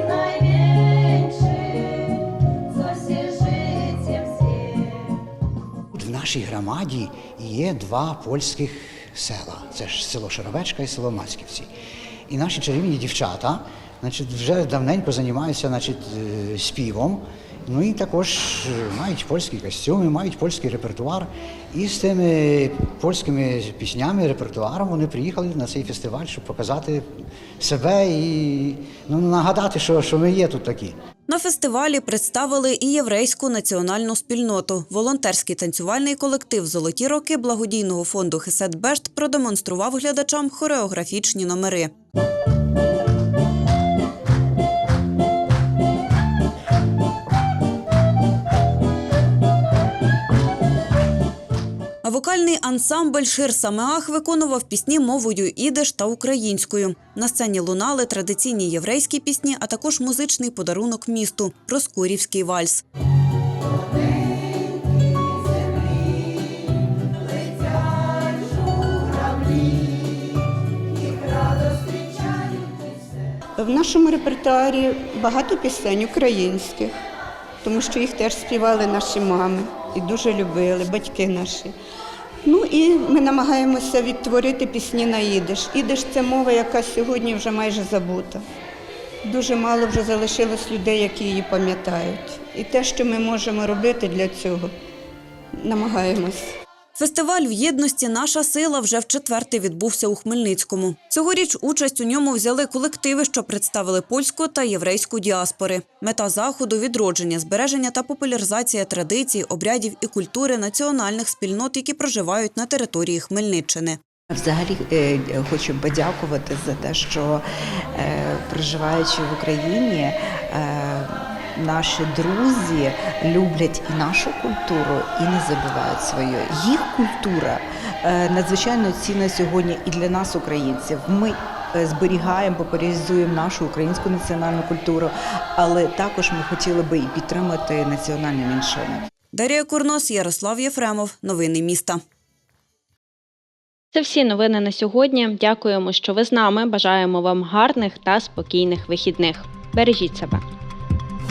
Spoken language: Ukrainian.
В нашій громаді є два польських села. Це ж село Шаровечка і село Мацьківці. І наші чарівні дівчата значить, вже давненько займаються значить, е, співом. Ну і також е, мають польські костюми, мають польський репертуар. І з тими польськими піснями, репертуаром вони приїхали на цей фестиваль, щоб показати себе і ну, нагадати, що, що ми є тут такі. На фестивалі представили і єврейську національну спільноту. Волонтерський танцювальний колектив Золоті роки благодійного фонду Хесет Бешт продемонстрував глядачам хореографічні номери. Вокальний ансамбль Шир Самеах виконував пісні мовою ідиш та українською. На сцені лунали традиційні єврейські пісні, а також музичний подарунок місту Проскурівський вальс. В нашому репертуарі багато пісень українських, тому що їх теж співали наші мами і дуже любили, батьки наші. Ну і ми намагаємося відтворити пісні на ідиш. Ідиш це мова, яка сьогодні вже майже забута. Дуже мало вже залишилось людей, які її пам'ятають. І те, що ми можемо робити для цього, намагаємось. Фестиваль в єдності Наша сила вже в четверте відбувся у Хмельницькому. Цьогоріч участь у ньому взяли колективи, що представили польську та єврейську діаспори. Мета заходу відродження, збереження та популяризація традицій, обрядів і культури національних спільнот, які проживають на території Хмельниччини. Взагалі е, хочу подякувати за те, що е, проживаючи в Україні, наші друзі люблять і нашу культуру, і не забувають свою. Їх культура е, надзвичайно цінна сьогодні і для нас, українців. Ми е, зберігаємо, популяризуємо нашу українську національну культуру, але також ми хотіли би і підтримати національні меншини. Дар'я Курнос, Ярослав Єфремов. Новини міста. Це всі новини на сьогодні. Дякуємо, що ви з нами. Бажаємо вам гарних та спокійних вихідних. Бережіть себе.